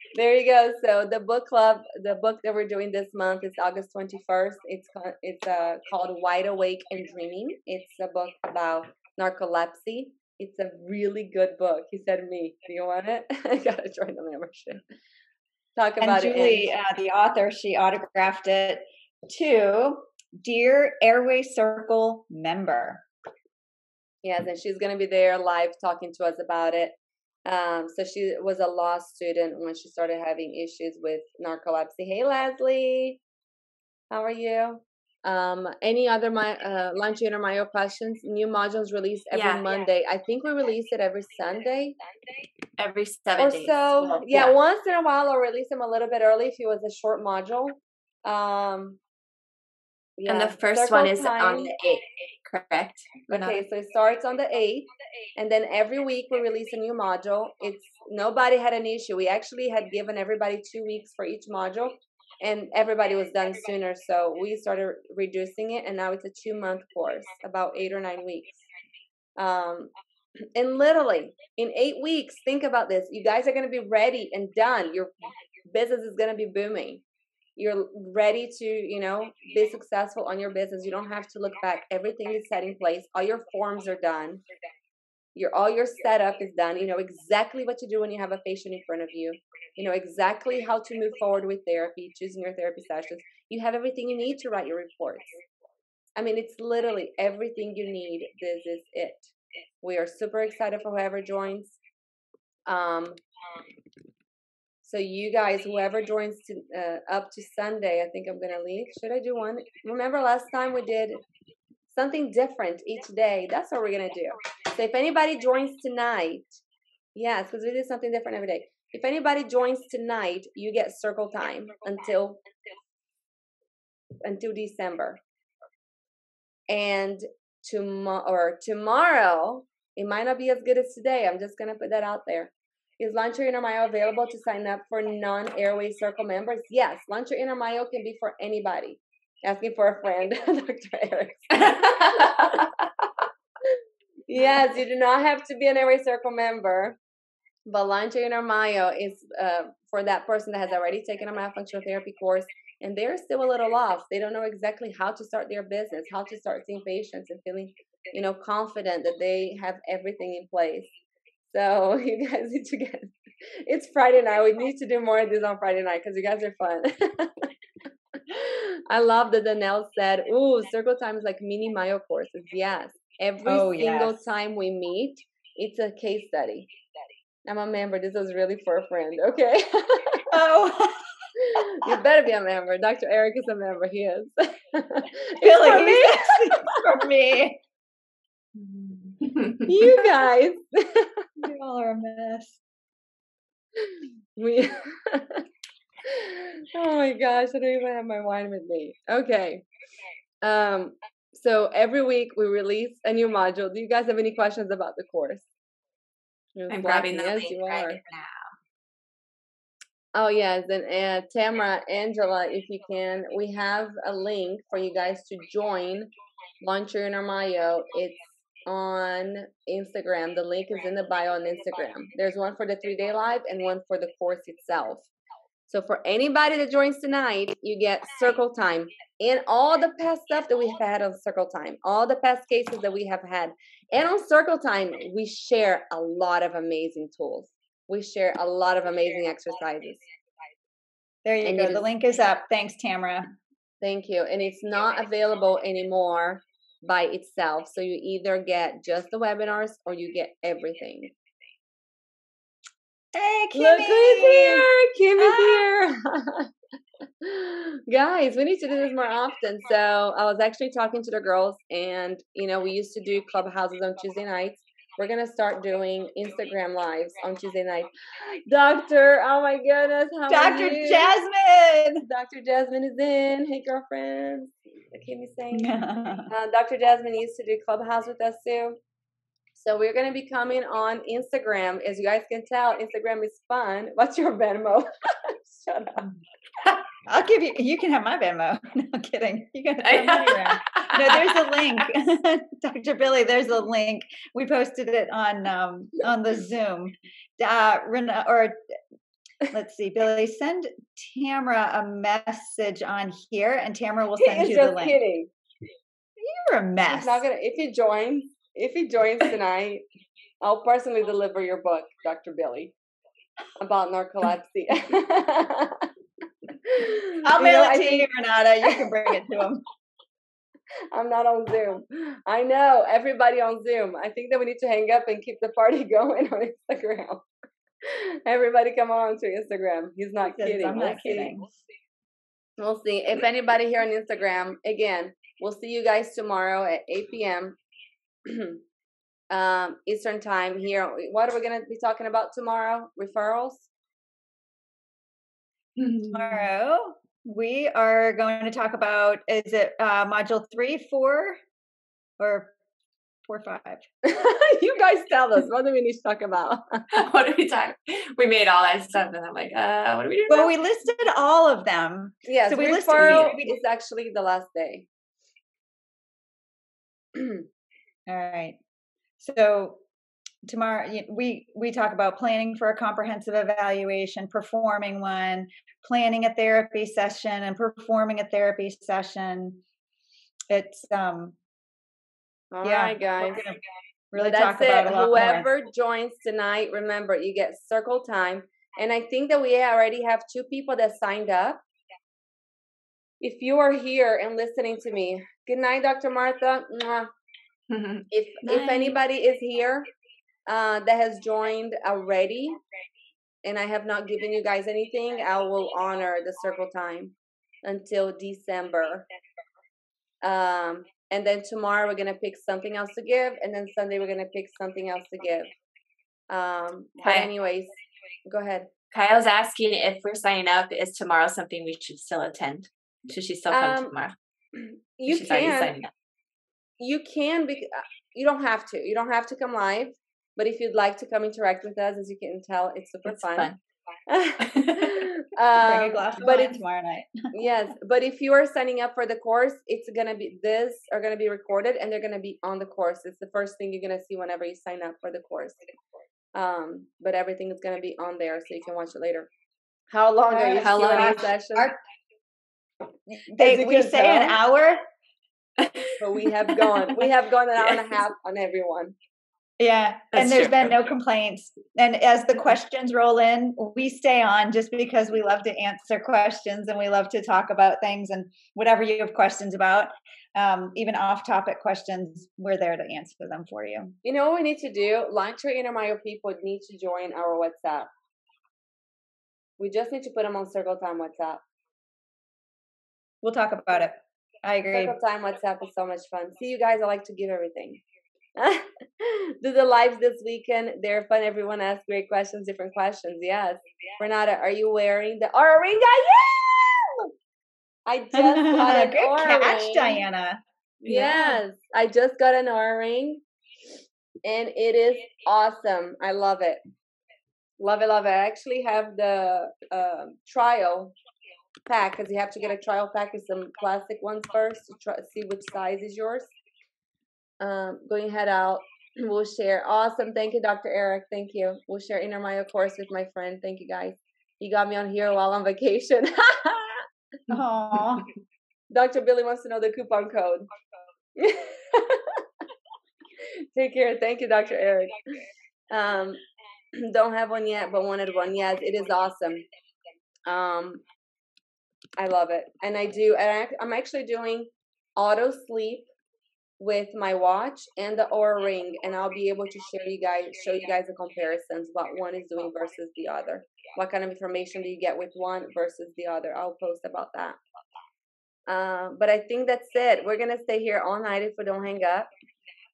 there you go. So the book club, the book that we're doing this month is August 21st. It's it's uh, called Wide Awake and Dreaming. It's a book about narcolepsy. It's a really good book. He said, "Me, do you want it? I gotta join the membership." Talk And about it. Julie, and- uh, the author, she autographed it to Dear Airway Circle member. Yes, and she's going to be there live talking to us about it. Um, so she was a law student when she started having issues with narcolepsy. Hey, Leslie, how are you? Um, any other my uh, lunch or Myo questions? New modules released every Yeah. Monday. I think we release it every Sunday Every seven or so. Well, yeah, once in a while I'll release them a little bit early if it was a short module. Um, And the first circle one is time. on the eighth, correct? Okay, so it starts on the 8th, and then every week we release a new module. It's nobody had an issue. We actually had given everybody two weeks for each module, and everybody was done sooner. So we started reducing it, and now it's a two month course, about eight or nine weeks. Um, and literally in eight weeks, think about this. You guys are going to be ready and done. Your business is going to be booming you're ready to you know be successful on your business. You don't have to look back. Everything is set in place. All your forms are done. Your all your setup is done. You know exactly what to do when you have a patient in front of you. You know exactly how to move forward with therapy choosing your therapy sessions. You have everything you need to write your reports. I mean it's literally everything you need. This is it. We are super excited for whoever joins. Um so you guys, whoever joins to uh, up to Sunday, I think I'm gonna leave. Should I do one? Remember last time we did something different each day. That's what we're gonna do. So if anybody joins tonight, yes, because we did something different every day. If anybody joins tonight, you get circle time until until December. And tomorrow or tomorrow, it might not be as good as today. I'm just gonna put that out there. Is Inner Myo available to sign up for non-Airway Circle members? Yes, Inner Myo can be for anybody. Asking for a friend, Dr. Eric. yes, you do not have to be an Airway Circle member, but Inner Myo is uh, for that person that has already taken a myofunctional therapy course and they're still a little lost. They don't know exactly how to start their business, how to start seeing patients and feeling, you know, confident that they have everything in place. So you guys need to get. It's Friday night. We need to do more of this on Friday night because you guys are fun. I love that Danelle said, "Ooh, circle time is like mini Myo courses." Yes, every Oh, single yes. time we meet, it's a case study. I'm a member. This was really for a friend. Okay. Oh, you better be a member. Dr. Eric is a member. He is. Billy, for me. for me. you guys. You all are a mess. we. oh my gosh! I don't even have my wine with me. Okay. Um. So every week we release a new module. Do you guys have any questions about the course? You're I'm grabbing the Yes, link you right are. now. Oh yes, and uh, Tamara, Angela, if you can, we have a link for you guys to join Launcher in Mayo. It's on Instagram. The link is in the bio on Instagram. There's one for the three day live and one for the course itself. So for anybody that joins tonight, you get circle time and all the past stuff that we have had on circle time, all the past cases that we have had. And on circle time, we share a lot of amazing tools. We share a lot of amazing exercises. There you And go. The link is up. Thanks, Tamara. Thank you. And it's not available anymore by itself. So you either get just the webinars or you get everything. Hey, Kimmy. Look who's here! Kimmy's Ah. here. Guys, we need to do this more often. So I was actually talking to the girls, and you know, we used to do clubhouses on Tuesday nights. We're gonna start doing Instagram lives on Tuesday night. Doctor, oh my goodness, how are Dr. you? Jasmine. Dr. Jasmine is in. Hey, girlfriend. girlfriends. Kimmy's saying. Uh, Dr. Jasmine used to do Clubhouse with us too. So we're going to be coming on Instagram. As you guys can tell, Instagram is fun. What's your Venmo? Shut up. I'll give you. You can have my Venmo. No kidding. You can have money around. No, there's a link, Dr. Billy. There's a link. We posted it on um, on the Zoom. Uh, Rena, or let's see, Billy, send Tamara a message on here, and Tamara will send you the link. kidding. You're a mess. He's not gonna. If he joins, if he joins tonight, I'll personally deliver your book, Dr. Billy, about narcolepsy. I'll mail it to think- you, Renata. You can bring it to him. I'm not on Zoom. I know everybody on Zoom. I think that we need to hang up and keep the party going on Instagram. Everybody come on to Instagram. He's not kidding. I'm We'll not see. kidding. We'll see. If anybody here on Instagram, again, we'll see you guys tomorrow at 8 p.m. um, Eastern time here. What are we going to be talking about tomorrow? Referrals? Tomorrow, we are going to talk about is it uh, module three, four, or four, five? you guys tell us. What do we need to talk about? what are we talking? We made all that stuff, and I'm like, uh, what are we doing? Well, now? we listed all of them. Yeah, So we listed- we- is actually the last day. All right. So tomorrow we we talk about planning for a comprehensive evaluation, performing one, planning a therapy session, and performing a therapy session. It's um All yeah, right, guys. really Well, talk that's about it. a lot more. Whoever joins tonight, remember you get circle time. And I think that we already have two people that signed up. If you are here and listening to me, good night, Dr. Martha. Mwah. If if anybody is here uh, that has joined already, and I have not given you guys anything, I will honor the circle time until December. Um, and then tomorrow we're gonna pick something else to give, and then Sunday we're gonna pick something else to give. Um, but anyways, go ahead. Kyle's asking if we're signing up. Is tomorrow something we should still attend? Should she still come Um, tomorrow? You She's can, you can be. uh, You don't have to. You don't have to come live. But if you'd like to come interact with us, as you can tell, it's super It's fun. fun. Bring a um, glass of but wine it's tomorrow night. yes but if you are signing up for the course it's gonna be this are gonna be recorded and they're gonna be on the course it's the first thing you're gonna see whenever you sign up for the course um but everything is gonna be on there so you can watch it later how long are you How long? your session Our- They, we say an hour. but we have gone we have gone an hour and a half on everyone Yeah, That's and there's true. been no complaints. And as the questions roll in, we stay on just because we love to answer questions and we love to talk about things and whatever you have questions about, um, even off-topic questions, we're there to answer them for you. you know what we need to do Launch Your Inner Myo people need to join our whatsapp we just need to put them on circle time whatsapp We'll talk about it. I agree. Circle time WhatsApp is so much fun. See you guys. I like to give everything. Do the lives this weekend. They're fun. Everyone asks great questions, different questions. Yes. Renata, are you wearing the Oura ring? I. I just got an Great Oura catch, ring. Diana. Yes, I just got an Oura ring, and it is awesome. I love it. Love it, love it. I actually have the uh, trial pack because you have to get a trial pack with some plastic ones first to try see which size is yours. Um, going head out. We'll share. Awesome. Thank you, Dr. Eric. Thank you. We'll share Inner Myo course with my friend. Thank you, guys. You got me on here while on vacation. Aw. Dr. Billy wants to know the coupon code. Take care. Thank you, Dr. Eric. Um, don't have one yet, but wanted one. Yes, it is awesome. Um, I love it, and I do. And I, I'm actually doing auto sleep with my watch and the Oura ring, and I'll be able to share you guys, show you guys the comparisons, what one is doing versus the other. What kind of information do you get with one versus the other? I'll post about that. Uh, but I think that's it. We're gonna stay here all night if we don't hang up.